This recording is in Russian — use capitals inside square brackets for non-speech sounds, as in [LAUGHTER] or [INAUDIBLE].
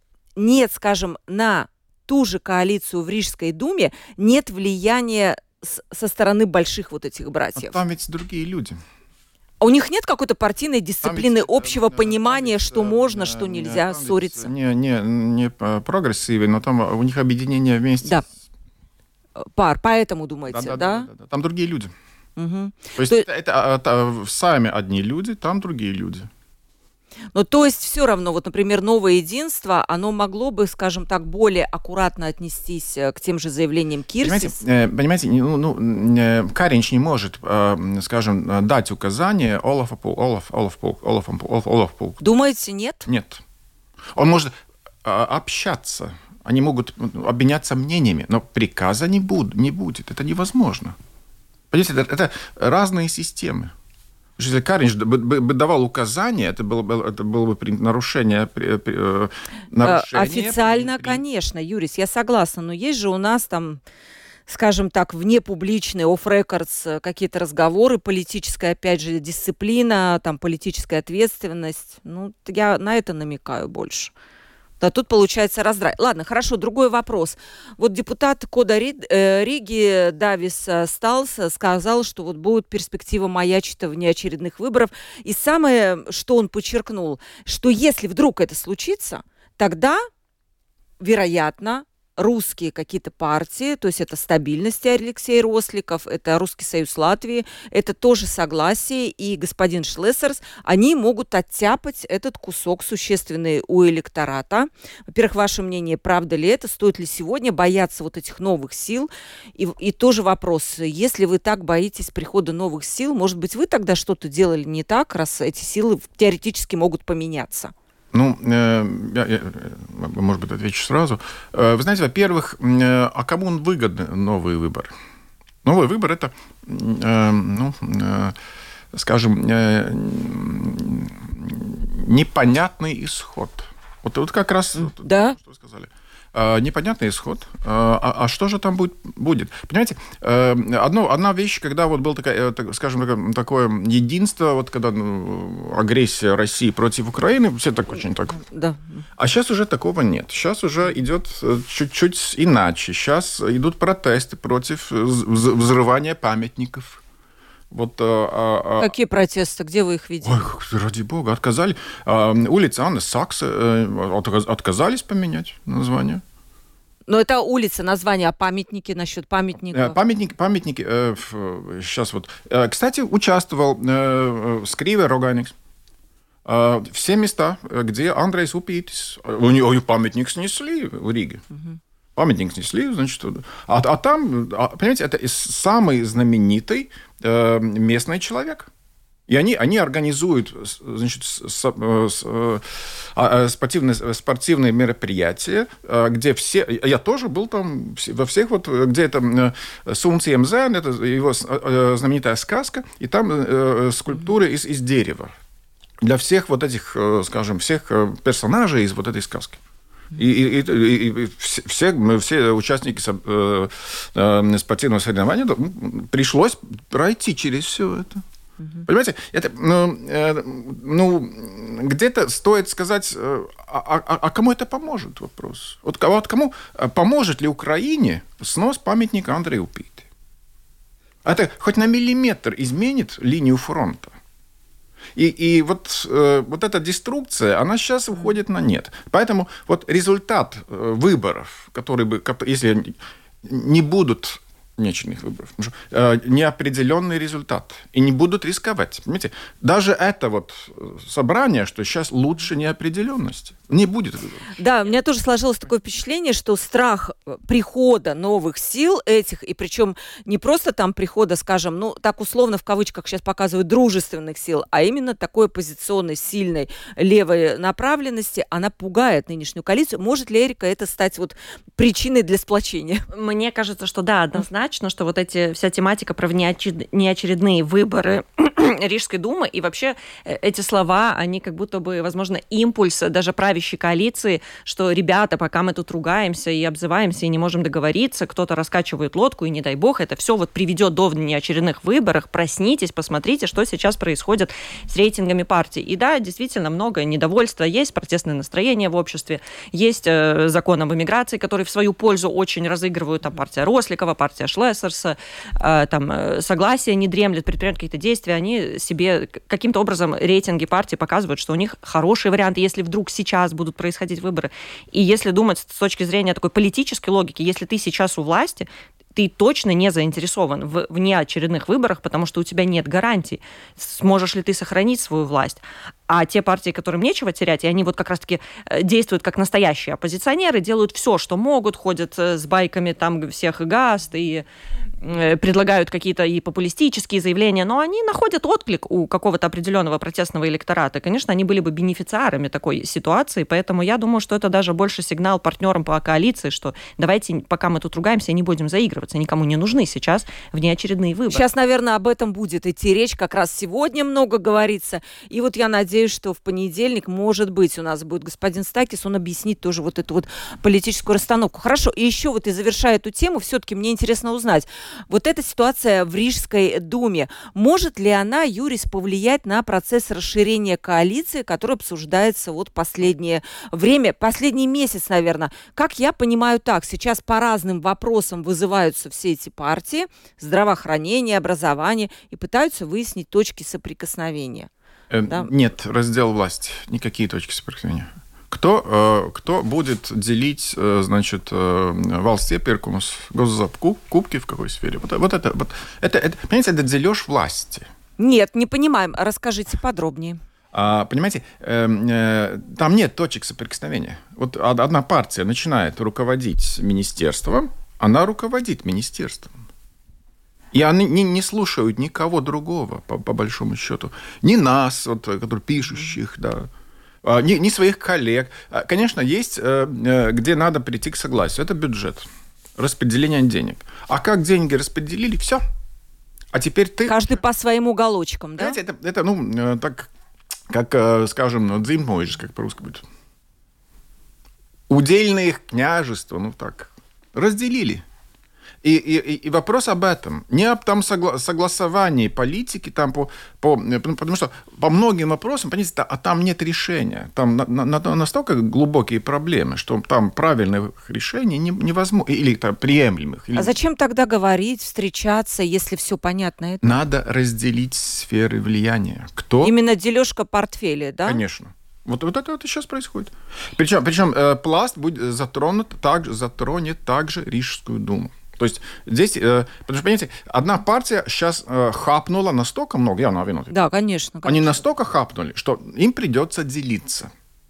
нет, скажем, на ту же коалицию в Рижской думе нет влияния со стороны больших вот этих братьев. А там ведь другие люди. А у них нет какой-то партийной дисциплины, ведь, общего понимания, ведь, что можно, что нельзя ссориться? Не, не, не прогрессивы, но там у них объединение вместе. Да. Пар, поэтому думаете, да? да, да? да, да. Там другие люди. Угу. То есть То... это, это, это сами одни люди, там другие люди. Ну, то есть все равно, вот, например, новое единство, оно могло бы, скажем так, более аккуратно отнестись э, к тем же заявлениям Кирсис? Понимаете, э, понимаете ну, ну, Каринч не может, скажем, дать указание Олафа Пул, Олаф, Олаф Пул, Олаф, Олаф, Олаф Пул. Думаете, нет? Нет. Он может общаться, они могут обменяться мнениями, но приказа не, буд, не будет, это невозможно. Понимаете, это, это разные системы. Если Каринч бы, бы, бы давал указания, это было бы, это было бы нарушение, при, при, э, нарушение. Официально, при, конечно, Юрис, я согласна, но есть же у нас там скажем так, вне публичные, off-records, э, какие-то разговоры, политическая, опять же, дисциплина, там, политическая ответственность. Ну, я на это намекаю больше. Да, тут получается раздрай. Ладно, хорошо, другой вопрос. Вот депутат Кода э, Риги Давис э, Сталс сказал, что вот будет перспектива маячить в неочередных выборов. И самое, что он подчеркнул, что если вдруг это случится, тогда, вероятно, русские какие-то партии, то есть это стабильность Алексей Росликов, это Русский союз Латвии, это тоже согласие, и господин Шлессерс, они могут оттяпать этот кусок существенный у электората. Во-первых, ваше мнение, правда ли это, стоит ли сегодня бояться вот этих новых сил? И, и тоже вопрос, если вы так боитесь прихода новых сил, может быть, вы тогда что-то делали не так, раз эти силы теоретически могут поменяться? Ну, э, я, я, может быть, отвечу сразу. Э, вы знаете, во-первых, э, а кому он выгодны новый выбор? Новый выбор это, ну, скажем, непонятный исход. Вот, вот как раз да? что вы сказали. А, непонятный исход. А, а, а что же там будет? будет? Понимаете, э, одно, одна вещь, когда вот было, такая, э, скажем, такое единство, вот когда ну, агрессия России против Украины, все так очень так. Да. А сейчас уже такого нет. Сейчас уже идет э, чуть-чуть иначе. Сейчас идут протесты против взрывания памятников. Вот, а, а... Какие протесты? Где вы их видели? Ой, ради бога, отказали. А, улица Анны Сакса э, отказались поменять название. Но это улица, название, а памятники насчет памятников? Э, памятники, памятники. Э, сейчас вот. Э, кстати, участвовал э, Скриве Роганикс. Э, все места, где Андрей Упитис, у него памятник снесли в Риге. Угу памятник снесли, значит, а, а там, а, понимаете, это самый знаменитый э, местный человек. И они, они организуют значит, с, с, с, э, а, э, спортивные, спортивные мероприятия, э, где все... Я тоже был там во всех вот... Где это Сунцием Зен, это его знаменитая сказка, и там скульптуры из, из дерева. Для всех вот этих, скажем, всех персонажей из вот этой сказки. И, и, и, и все, мы, все участники э, э, спортивного соревнования пришлось пройти через все это. Угу. Понимаете, это, ну, э, ну, где-то стоит сказать, э, а, а, а кому это поможет, вопрос. Вот, вот кому э, поможет ли Украине снос памятника Андрею Пите? Это хоть на миллиметр изменит линию фронта. И, и вот, вот эта деструкция, она сейчас уходит на нет. Поэтому вот результат выборов, которые бы, если не будут внеочередных выборов. Э, неопределенный результат. И не будут рисковать. Понимаете? Даже это вот э, собрание, что сейчас лучше неопределенности. Не будет. Да, у меня тоже сложилось такое впечатление, что страх э, прихода новых сил этих, и причем не просто там прихода, скажем, ну, так условно в кавычках сейчас показывают дружественных сил, а именно такой оппозиционной, сильной левой направленности, она пугает нынешнюю коалицию. Может ли, Эрика, это стать вот причиной для сплочения? Мне кажется, что да, однозначно что вот эти вся тематика про неочередные выборы [CLEARS THROAT] Рижской думы и вообще э, эти слова, они как будто бы, возможно, импульс даже правящей коалиции, что, ребята, пока мы тут ругаемся и обзываемся и не можем договориться, кто-то раскачивает лодку, и не дай бог, это все вот приведет до неочередных выборов, проснитесь, посмотрите, что сейчас происходит с рейтингами партий. И да, действительно, много недовольства есть, протестное настроение в обществе, есть э, закон об иммиграции, который в свою пользу очень разыгрывают, там партия Росликова, партия Шлессерса, э, там э, согласие не дремлет, предпринимают какие-то действия, они себе каким-то образом рейтинги партии показывают, что у них хорошие варианты, если вдруг сейчас будут происходить выборы. И если думать с точки зрения такой политической логики, если ты сейчас у власти, ты точно не заинтересован в внеочередных выборах, потому что у тебя нет гарантий, сможешь ли ты сохранить свою власть. А те партии, которым нечего терять, и они вот как раз-таки э, действуют как настоящие оппозиционеры, делают все, что могут, ходят э, с байками там всех и гаст, и предлагают какие-то и популистические заявления, но они находят отклик у какого-то определенного протестного электората. Конечно, они были бы бенефициарами такой ситуации, поэтому я думаю, что это даже больше сигнал партнерам по коалиции, что давайте, пока мы тут ругаемся, не будем заигрываться, никому не нужны сейчас внеочередные выборы. Сейчас, наверное, об этом будет идти речь, как раз сегодня много говорится, и вот я надеюсь, что в понедельник, может быть, у нас будет господин Стакис, он объяснит тоже вот эту вот политическую расстановку. Хорошо, и еще вот и завершая эту тему, все-таки мне интересно узнать, вот эта ситуация в Рижской думе, может ли она, Юрис, повлиять на процесс расширения коалиции, который обсуждается вот последнее время, последний месяц, наверное? Как я понимаю так, сейчас по разным вопросам вызываются все эти партии, здравоохранение, образование, и пытаются выяснить точки соприкосновения. Э, да? Нет, раздел власти, никакие точки соприкосновения. Кто, э, кто будет делить, э, значит, э, valsts iepirkumus, госзакупки в какой сфере? Вот, вот это, вот это, это, понимаете, это дележ власти. Нет, не понимаем. Расскажите подробнее. А, понимаете, э, э, там нет точек соприкосновения. Вот одна партия начинает руководить министерством, она руководит министерством. И они не, не слушают никого другого, по, по большому счету. Не нас, вот, которые пишущих, да, а, не, не своих коллег. А, конечно, есть, э, э, где надо прийти к согласию. Это бюджет, распределение денег. А как деньги распределили, все. А теперь ты... Каждый по своим уголочкам, да? Знаете, это, это ну, э, так, как, скажем, дзиммойжис, как по-русски будет. Удельные княжества, ну так, разделили. И, и, и вопрос об этом. Не об там согла согласовании политики, там по, по, потому что по многим вопросам, понимаете, а там нет решения. Там на, на, настолько глубокие проблемы, что там правильных решений не, невозможно, или там приемлемых. Или... А зачем тогда говорить, встречаться, если все понятно? Это? Надо разделить сферы влияния. Кто? Именно дележка портфеля, да? Конечно. Вот, вот это вот сейчас происходит. Причем, причем э, пласт будет затронут, также, затронет также Рижскую думу. То есть здесь, э, потому что, понимаете, одна партия сейчас э, хапнула настолько много, я на вино. Да, конечно, конечно. Они настолько хапнули, что им придется делиться.